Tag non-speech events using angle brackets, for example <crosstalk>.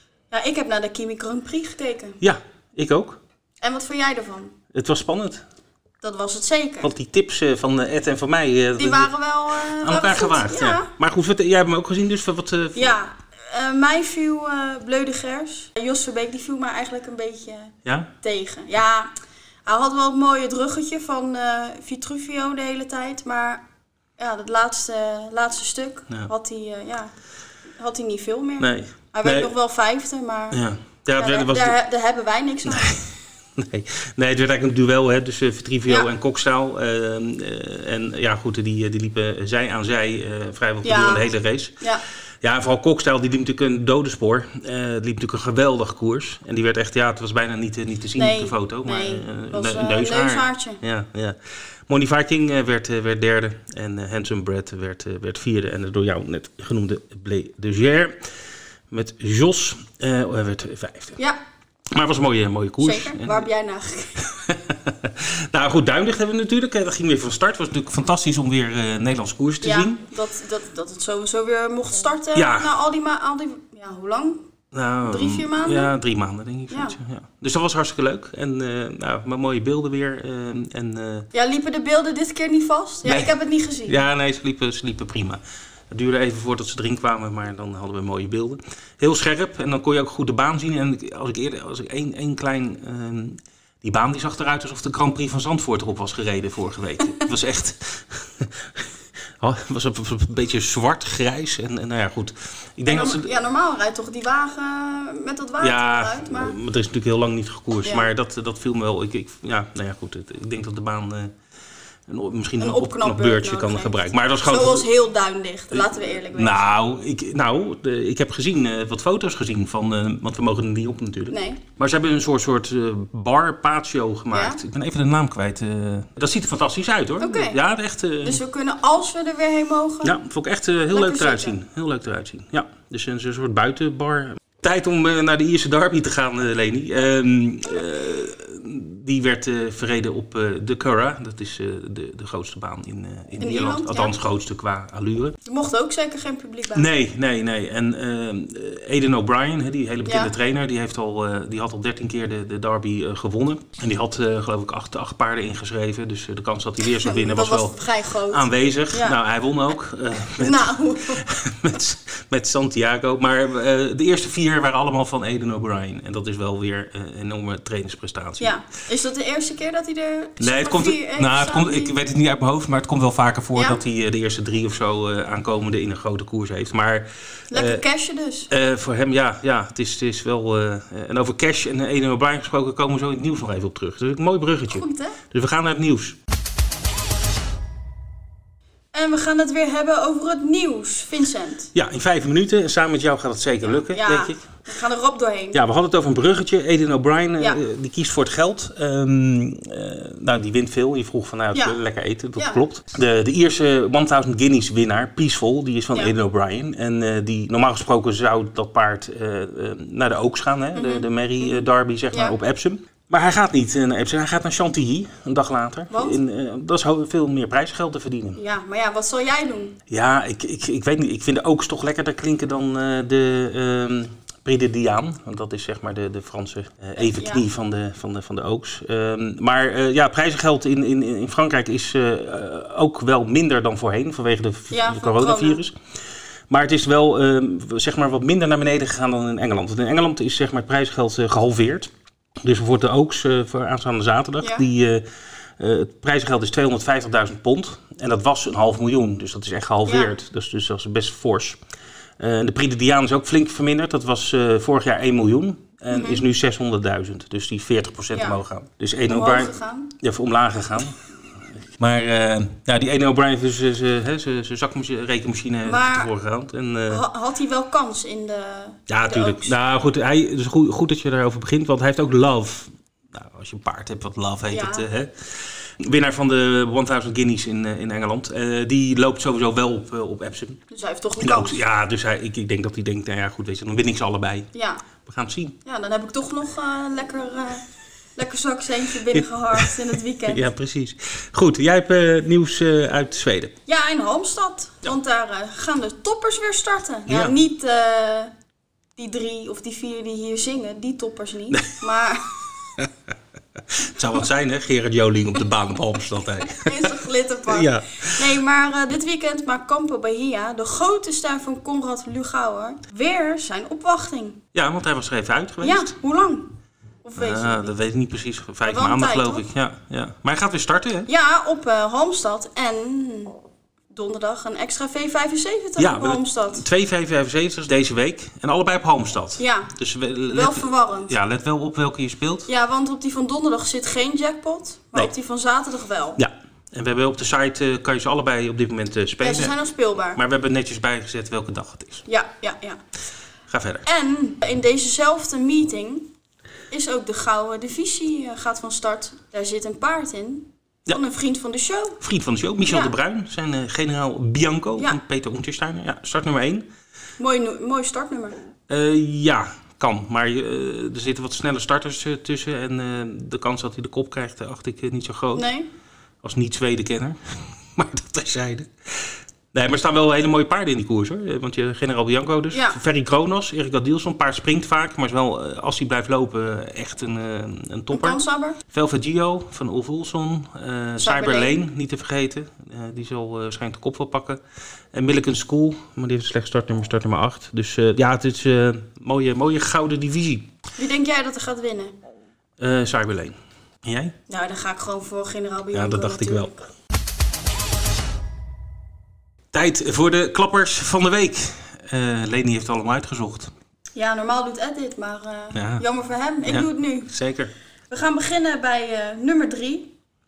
Ja, ik heb naar de Kimi Grand Prix gekeken. Ja, ik ook. En wat vond jij ervan? Het was spannend. Dat was het zeker. Want die tips van Ed en van mij... Die waren wel... aan elkaar gewaagd. Ja. Ja. Maar goed, jij hebt hem ook gezien, dus wat... eh, Ja. Eh, mij viel eh Bleu de Gers. Jos Verbeek die viel mij eigenlijk een beetje ja? tegen. Ja, hij had wel het mooie druggetje van eh, Vitruvio de hele tijd. Maar ja, dat laatste, laatste stuk Ja. had, hij, eh, ja, had hij niet veel meer. Nee. Hij werd Nee. nog wel vijfde, maar... Ja. Daar, was daar, daar hebben wij niks aan. <laughs> Nee. nee, het werd eigenlijk een duel hè, tussen Vitrivio Ja. en Kokstaal. Eh, eh, en ja, goed, die, die liepen zij aan zij eh, vrijwel Ja. de hele race. Ja, Ja, en vooral Kokstaal, die liep natuurlijk een dode spoor. Eh, het liep natuurlijk een geweldige koers. En die werd echt, ja, het was bijna niet, eh, niet te zien Nee, op de foto. Maar nee, het was, een neushaar. neushaartje. Ja, ja. Money Viking werd, werd derde. En Handsome Brad werd, werd vierde. En de door jou net genoemde Blé de Gier met Jos hij werd vijfde. ja Maar het was een mooie, mooie koers. zeker. En- Waar heb jij naar? <laughs> <laughs> nou goed, Duinlicht hebben we natuurlijk. Dat ging weer van start. Het was natuurlijk fantastisch om weer eh Nederlandse koers te Ja, zien. dat, dat, dat het sowieso weer mocht starten Ja. na al die, ma al die... Ja, hoe lang? Nou, Drie, vier maanden? Ja, drie maanden denk ik. Ja. Ja. Dus dat was hartstikke leuk. En eh, nou, maar mooie beelden weer. eh, en, Ja, liepen de beelden dit keer niet vast? Ja, Nee. ik heb het niet gezien. ja, nee, ze liepen, ze liepen prima. Het duurde even voordat ze erin kwamen, maar dan hadden we mooie beelden. Heel scherp en dan kon je ook goed de baan zien. En als ik eerder, als ik één, één klein... die baan die zag eruit alsof de Grand Prix van Zandvoort erop was gereden vorige week. <laughs> het was echt... <laughs> Het was een, een beetje zwart, grijs. En, en nou ja, goed. Ik denk ja, dat ze... ja, normaal rijdt toch die wagen met dat water Ja, eruit, maar... maar er is natuurlijk heel lang niet gekoerst. Ja. Maar dat, dat viel me wel. Ik, ik, ja, nou ja, goed. Ik denk dat de baan eh, een, misschien een, Een opknapbeurtje opknapbeurt kan gebruiken. Maar dat is gewoon... Zoals heel duindicht, laten we eerlijk zijn. nou, ik, nou de- ik heb gezien, eh, wat foto's gezien van, eh, want we mogen er niet op natuurlijk. Nee. Maar ze hebben een soort, soort eh, bar patio gemaakt. Ja? Ik ben even de naam kwijt. eh. dat ziet er fantastisch uit hoor. Oké. Ja, echt. eh, Dus we kunnen, als we er weer heen mogen... ja, vond ik echt heel leuk eruit zien. Heel leuk eruit zien. Ja, dus een, zo'n soort buitenbar. Tijd om naar de Ierse Derby te gaan, eh, Leni. Die werd eh, verreden op eh, de Curragh. Dat is eh, de, de grootste baan in, in, Ierland. Ierland, Althans, ja. grootste qua allure. Er mocht ook zeker geen publiek bij. Nee, nee, nee. En Eden O'Brien, die hele bekende Ja. trainer, die, heeft al, die had al 13 keer de, de Derby gewonnen. En die had, geloof ik, acht, acht paarden ingeschreven. Dus de kans dat hij weer zou <laughs> winnen was, wel vrij groot. aanwezig. Ja. Nou, hij won ook. <laughs> met, Nou, <laughs> met, met Santiago. Maar de eerste vier waren allemaal van Eden O'Brien. En dat is wel weer een enorme trainingsprestatie. ja. Is dat de eerste keer dat hij er... Nee, het komt, vier nou, het komt, ik weet het niet uit mijn hoofd, maar het komt wel vaker voor Ja? dat hij eh, de eerste drie of zo eh, aankomende in een grote koers heeft. Maar Lekker eh, cashen dus. voor hem, ja, ja het, is, het is wel. en over cash en Eden O'Brien gesproken komen we zo in het nieuws nog even op terug. Dus een mooi bruggetje. Goed, hè? Dus we gaan naar het nieuws. En we gaan het weer hebben over het nieuws. Vincent. Ja, in vijf minuten. En samen met jou gaat het zeker lukken, Ja, denk ik. we gaan er rap doorheen. Ja, we hadden het over een bruggetje. Eden O'Brien, eh, die kiest voor het geld. Ehm, eh, nou, die wint veel. Je vroeg van, nou, Ja. lekker eten. Dat klopt. De, de Ierse 1000 Guineas winnaar, Peaceful, die is van Ja. Eden O'Brien. En eh, die, normaal gesproken zou dat paard naar de Oaks gaan. Hè? De, de Mary eh, Derby, zeg maar, Mhm. Op Epsom. Maar hij gaat niet naar Epsom. Hij gaat naar Chantilly, een dag later. Want? In, eh, dat is veel meer prijsgeld te verdienen. Ja, maar ja, wat zal jij doen? Ja, ik, ik, ik weet niet. Ik vind de Oaks toch lekkerder klinken dan eh, de Prix de Diane, want dat is zeg maar de, de Franse eh, evenknie Ja. van de, van de, van de Oaks. Ehm, maar ja, prijzengeld in, in, in Frankrijk is ook wel minder dan voorheen vanwege de, Ja, de coronavirus. Maar het is wel ehm, zeg maar wat minder naar beneden gegaan dan in Engeland. Want in Engeland is zeg maar, het prijsgeld eh, gehalveerd. Dus bijvoorbeeld de Oaks voor aanstaande zaterdag. Ja. Die, eh, eh, het prijsgeld is 250.000 pond. En dat was een half miljoen. Dus dat is echt gehalveerd. Dus, dus dat is best fors. Eh, de Prix de Diane is ook flink verminderd. Dat was vorig jaar 1 miljoen. En is nu 600.000. Dus die is 40% Mhm. Ja. omhoog gaan. Dus 1 Omhoog O'Brien... gegaan. Ja, omlaag gegaan. Maar eh, ja, die ene O'Brien heeft dus zijn zakrekenmachine Maar- tevoren gehaald. En, eh, Ha- Had hij wel kans in de. ja, natuurlijk. Nou goed, hij, is goed, goed dat je daarover begint, want hij heeft ook Love. Nou, als je een paard hebt wat Love heet Ja. het, eh, hè? Winnaar van de 1000 Guineas in, eh, in Engeland. Eh, die loopt sowieso wel op, eh, op Epsom. Dus hij heeft toch een de kans. Ja, dus hij, ik, ik denk dat hij denkt, nou ja, goed, weet je, dan win ik ze allebei. Ja. We gaan het zien. ja, dan heb ik toch nog eh, lekker, eh lekker zakcentje binnengeharkt in het weekend. <laughs> Ja, precies. Goed, jij hebt eh, nieuws eh, uit Zweden. Ja, in Halmstad. Want daar eh, gaan de toppers weer starten. Ja, Ja. niet die drie of die vier die hier zingen, die toppers niet. <laughs> Maar <laughs> Het zou wat zijn, hè? Gerard Joling op de baan op Halmstad. hè? is een glitterpak. Ja. Nee, maar dit weekend maakt Campo Bahia, de grote ster van Konrad Lugauer, weer zijn opwachting. ja, want hij was er even uit geweest. Ja, hoe lang? Of weet je dat weet ik niet precies. Vijf wel een maanden tijd, geloof toch? ik. Ja, ja. Maar hij gaat weer starten, hè? Ja, op eh, Halmstad en donderdag een extra V75 Ja, op Halmstad. Twee V75's deze week. En allebei op Halmstad. Ja, Dus we- let, wel verwarrend. Ja. ja, let wel op welke je speelt. want op die van donderdag zit geen jackpot, maar Nee. op die van zaterdag wel. Ja. En we hebben op de site, eh, kan je ze allebei op dit moment eh, Ja, spelen. ze zijn al speelbaar. Maar we hebben netjes bijgezet welke dag het is. Ja, ja, ja. Ga verder. En in dezezelfde meeting is ook de Gouden Divisie eh, gaat van start. Daar zit een paard in. Ja. Van een vriend van de show. Vriend van de show, Michel Ja. de Bruin. Zijn eh, generaal Bianco Ja. van Peter Untersteiner. Ja, start nummer 1. Mooi, mooi startnummer. ja, kan. Maar er zitten wat snelle starters tussen. En de kans dat hij de kop krijgt, acht ik niet zo groot. Nee? Als niet-Zweden-kenner. <laughs> maar dat terzijde. Nee, maar er staan wel hele mooie paarden in die koers hoor. Eh, Want je generaal Bianco dus. Ja. Ferry Kronos, Erik Adilson. Paard springt vaak, maar is wel, eh, als hij blijft lopen, eh, echt een, een Een topper. kanshebber? Velvet Gio van Ulf Olsson. eh Cyber. Lane, niet te vergeten. Die zal eh, waarschijnlijk de kop wel pakken. En Milliken School, maar die heeft een slecht startnummer, startnummer 8. Dus ja, het is een uh, mooie, mooie gouden divisie. Wie denk jij dat er gaat winnen? Cyber Lane. En jij? Nou, dan ga ik gewoon voor generaal Bianco Ja, dat dacht ik wel. Tijd voor de klappers van de week. Eh Leni heeft het allemaal uitgezocht. Ja, normaal doet Ed dit, maar eh, Ja. jammer voor hem. Ik Ja. doe het nu. Zeker. We gaan beginnen bij eh, nummer drie.